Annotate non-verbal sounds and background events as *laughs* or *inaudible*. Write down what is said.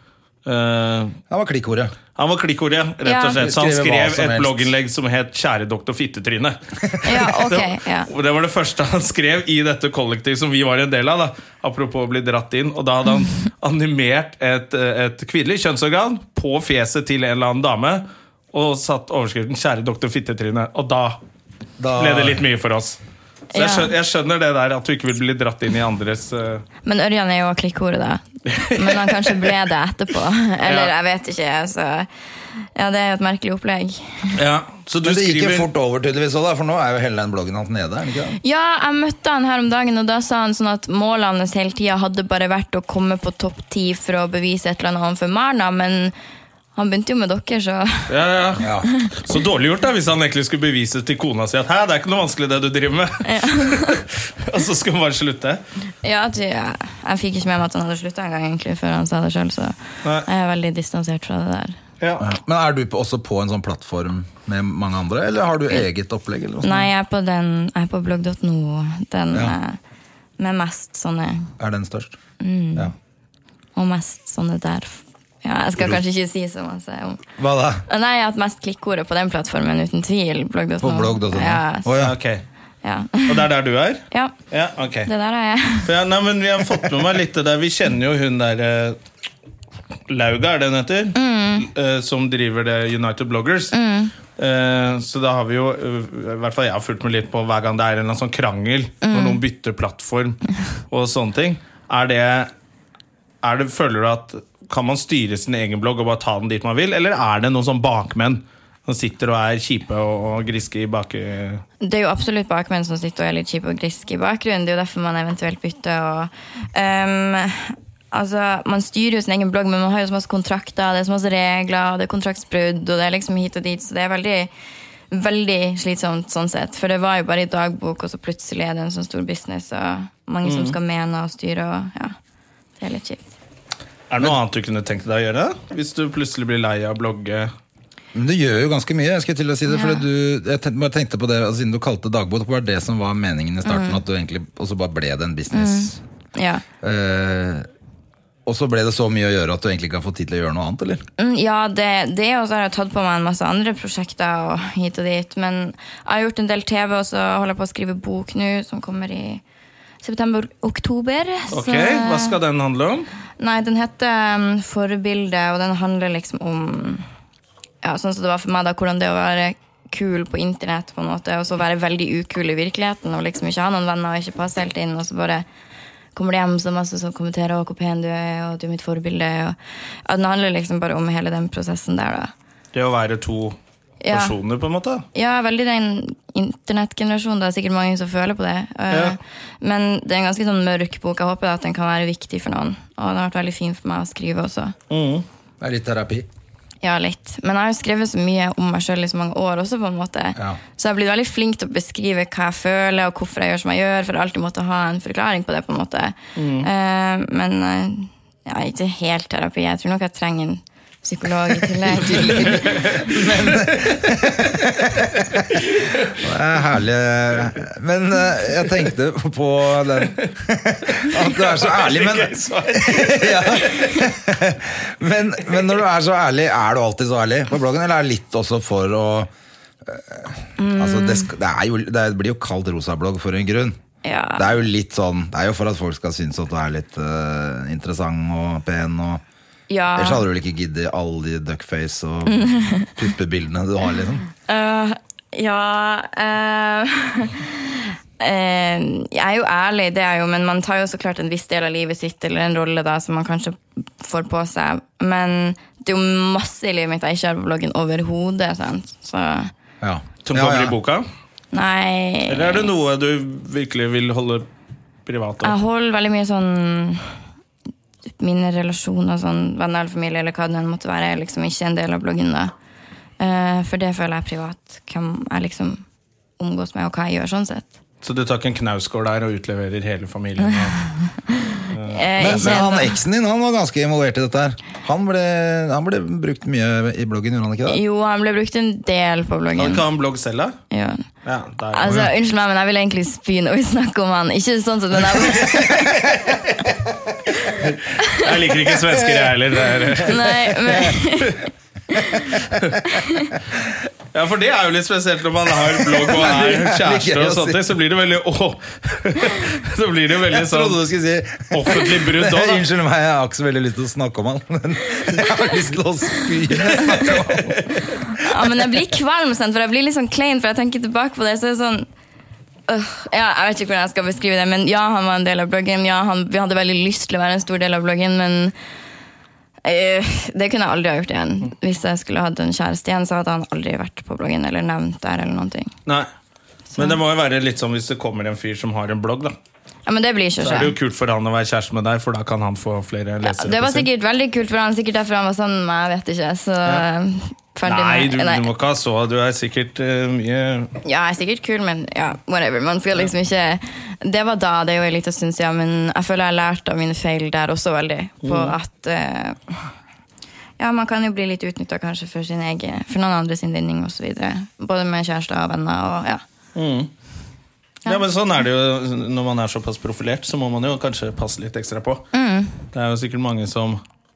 eh, Det var klikkordet. han var klikkordet, rett Ja. og slett. Så han Skrive hva skrev som et helst. blogginnlegg som het 'Kjære doktor Fittetryne'. *laughs* *laughs* Ja, ok, ja. Og Det var det første han skrev i dette kollektivet som vi var en del av. Da. Apropos å bli dratt inn. Og da hadde *laughs* han animert et, eh, et kvinnelig kjønnsorgan på fjeset til en eller annen dame og satt overskriften 'Kjære doktor Fittetryne'. Og da Da- ble det litt mye for oss. Så jeg Ja. skjønner, jeg skjønner det der at du ikke vil bli dratt inn i andres eh, Men Ørjan er jo klikkordet, da. Men han kanskje ble *laughs* det etterpå. Eller Ja. jeg vet ikke. Så ja, det er jo et merkelig opplegg. Så du Men det gikk jo skriver fort over, tydeligvis òg, for nå er jo hele den bloggen hans nede. er det ikke det? Ja, jeg møtte han her om dagen, og da sa han sånn at målet hans hele tida hadde bare vært å komme på topp ti for å bevise et eller annet overfor Marna, men han begynte jo med dere, så *laughs* ja, ja. Ja. Så dårlig gjort da, hvis han egentlig skulle bevise til kona si at Hæ, det er ikke noe vanskelig det du driver med. *laughs* og så skulle hun bare slutte. Ja, ty, jeg, jeg fikk ikke med meg at han hadde slutta engang, egentlig, før han sa det sjøl, så Nei. jeg er veldig distansert fra det der. Ja. Men er du på- også på en sånn plattform med mange andre, eller har du eget opplegg? Eller noe sånt? Nei, jeg er på, den- jeg er på blogg.no, den Ja. eh, med mest sånne Er den størst? Ja. Og mest sånne sånn der Ja, jeg skal kanskje ikke si så masse om Hva da? Nei, jeg har hatt mest klikkordet på den plattformen, uten tvil. Blogg.no. På blogg.no? Ja, Å, ja. Ok, ja. Og det er der du er? ja, *laughs* Ja, ok. det der er jeg. For ja, nei, men Vi har fått med meg litt det der. Vi kjenner jo hun der eh, Lauga, er det hun heter? Mm. Eh, som driver det United Bloggers. Eh, så da har vi jo eh, I hvert fall jeg har fulgt med litt på hver gang det er en eller annen sånn krangel Mm. når noen bytter plattform og sånne ting. Er det, er det Føler du at kan man styre sin egen blogg og bare ta den dit man vil, eller er det noen sånn bakmenn? Som sitter og er kjipe og, og griske i baki... Det er jo absolutt bakmenn som sitter og er litt kjipe og griske i bakgrunnen. Det er jo derfor man eventuelt bytter og Ehm, Altså, Man styrer jo sin egen blogg, men man har jo så masse kontrakter, det er så masse regler, og det er kontraktsbrudd, og det er liksom hit og dit, så det er veldig veldig slitsomt sånn sett. For det var jo bare i dagbok, og så plutselig er det en sånn stor business, og mange som skal mene og styre, og ja. Det er litt kjipt. Er det noe annet du kunne tenkt deg å gjøre? Hvis du plutselig blir lei av å blogge? Men du gjør jo ganske mye, jeg skulle til å si det. For Ja. du, jeg tenkte, bare tenkte på det, altså, Siden du kalte det dagbok, det var det som var meningen i starten. At du egentlig, og så bare ble det en business. Ja. Eh, og så ble det så mye å gjøre at du egentlig ikke har fått tid til å gjøre noe annet, eller? Mm, Ja, det, det og så har jeg tatt på meg en masse andre prosjekter og hit og dit. Men jeg har gjort en del TV, og så holder jeg på å skrive bok nå, som kommer i september-oktober. Ok, Hva skal den handle om? Nei, den heter um, Forbilde, og den handler liksom om ja, sånn som det var for meg da, hvordan det å være kul på internett, på en måte, og så være veldig ukul i virkeligheten og liksom ikke ha noen venner og ikke passe helt inn, og så bare kommer det hjem så masse som kommenterer «Å, hvor pen du er, og du er mitt forbilde. Og, ja, den handler liksom bare om hele den prosessen der, da. Det å være to Ja. personer, på en måte? Ja, veldig den internettgenerasjonen. Det er sikkert mange som føler på det. Eh, Men det er en ganske sånn mørk bok. Jeg håper at den kan være viktig for noen. Og den har vært veldig fin for meg å skrive også. Det er litt terapi. Ja, litt. Men jeg har jo skrevet så mye om meg sjøl i så mange år også, på en måte. Ja. Så jeg har blitt veldig flink til å beskrive hva jeg føler, og hvorfor jeg gjør som jeg gjør, for jeg har alltid måttet ha en forklaring på det, på en måte. Eh, men eh, ja, ikke helt terapi. Jeg tror nok jeg trenger en psykolog i *laughs* tillegg. Det er herlig. Men eh, jeg tenkte på den At du er så ærlig, men Ikke svar. ja. men, men når du er så ærlig, er du alltid så ærlig på bloggen, eller er det litt også for å eh, Altså, det, sk- det, er jo, det blir jo kalt rosablogg for en grunn. Ja. Det er jo litt sånn Det er jo for at folk skal synes at du er litt eh, interessant og pen. Og, Ja. Mm. Ellers hadde du vel ikke giddet alle de duckface og puppebildene du har, liksom. Øh, ja øh, *laughs* øh, Jeg er jo ærlig, det er jeg jo, men man tar jo så klart en viss del av livet sitt eller en rolle da som man kanskje får på seg. Men det er jo masse i livet mitt jeg ikke har på bloggen overhodet. sant? Så Ja. Som Ja, kommer ja. i boka? nei Eller er det noe du virkelig vil holde privat? Jeg om? holder veldig mye sånn mine relasjoner, sånn venner eller familie eller hva det enn måtte være, er liksom ikke en del av bloggen. da. Eh, for det føler jeg er privat. Hvem jeg liksom omgås med, og hva jeg gjør. sånn sett. Så du tar ikke en knausgård der og utleverer hele *laughs* familien? og- Eh, Men, ikke men han ennå. eksen din han var ganske involvert i dette her. Han ble, han ble brukt mye i bloggen, gjorde han ikke det? Jo, han ble brukt en del på Kan bloggen. ikke ha en blogg selv, da? Ja. Ja, der. Altså, Unnskyld meg, men jeg ville egentlig spy når vi snakker om han. Ikke sånn sett, men *laughs* jeg, Jeg liker ikke svensker, jeg heller. det er- nei, men, Ja, For det er jo litt spesielt når man har blogg og er kjæreste, og sånt, så blir det veldig åh. *laughs* Så blir det jo veldig Jeg trodde sånn du skulle si offentlig brudd òg, *laughs* da. Unnskyld meg, jeg har ikke så veldig lyst til å snakke om han, *laughs* men jeg har lyst til å spy. når jeg *laughs* snakker om han. ja, men jeg blir kvalm, sant, for jeg blir litt sånn klein, for jeg tenker tilbake på det. så er det sånn... øh, ja, jeg vet ikke hvordan jeg skal beskrive det, men ja, han var en del av bloggen. Ja, han, vi hadde veldig lyst til å være en stor del av bloggen, men øh, det kunne jeg aldri ha gjort igjen. Hvis jeg skulle hatt en kjæreste igjen, så hadde han aldri vært på bloggen eller nevnt der. eller noen ting. Nei. Men det må jo være litt sånn hvis det kommer en fyr som har en blogg, da. Ja, men det blir ikke Så er det jo kult for han å være kjæreste med deg, for da kan han få flere Ja, lesere. det på var sin. sikkert veldig kult for han, sikkert derfor han var sånn, men jeg vet ikke. Så ferdig Nei, med du, du må ikke ha så Du er sikkert eh, mye Ja, jeg er sikkert kul, men ja, whatever. Man skal liksom ikke Det var da, det er jo en liten stund siden, men jeg føler jeg har lært av mine feil der også veldig. På Mm. at eh, Ja, man kan jo bli litt utnytta kanskje for sin egen For noen andres vinning osv. Både med kjærester og venner og ja. Ja, men sånn er det jo Når man Mm. er såpass profilert, så må man jo kanskje passe litt ekstra på. Det er jo sikkert mange som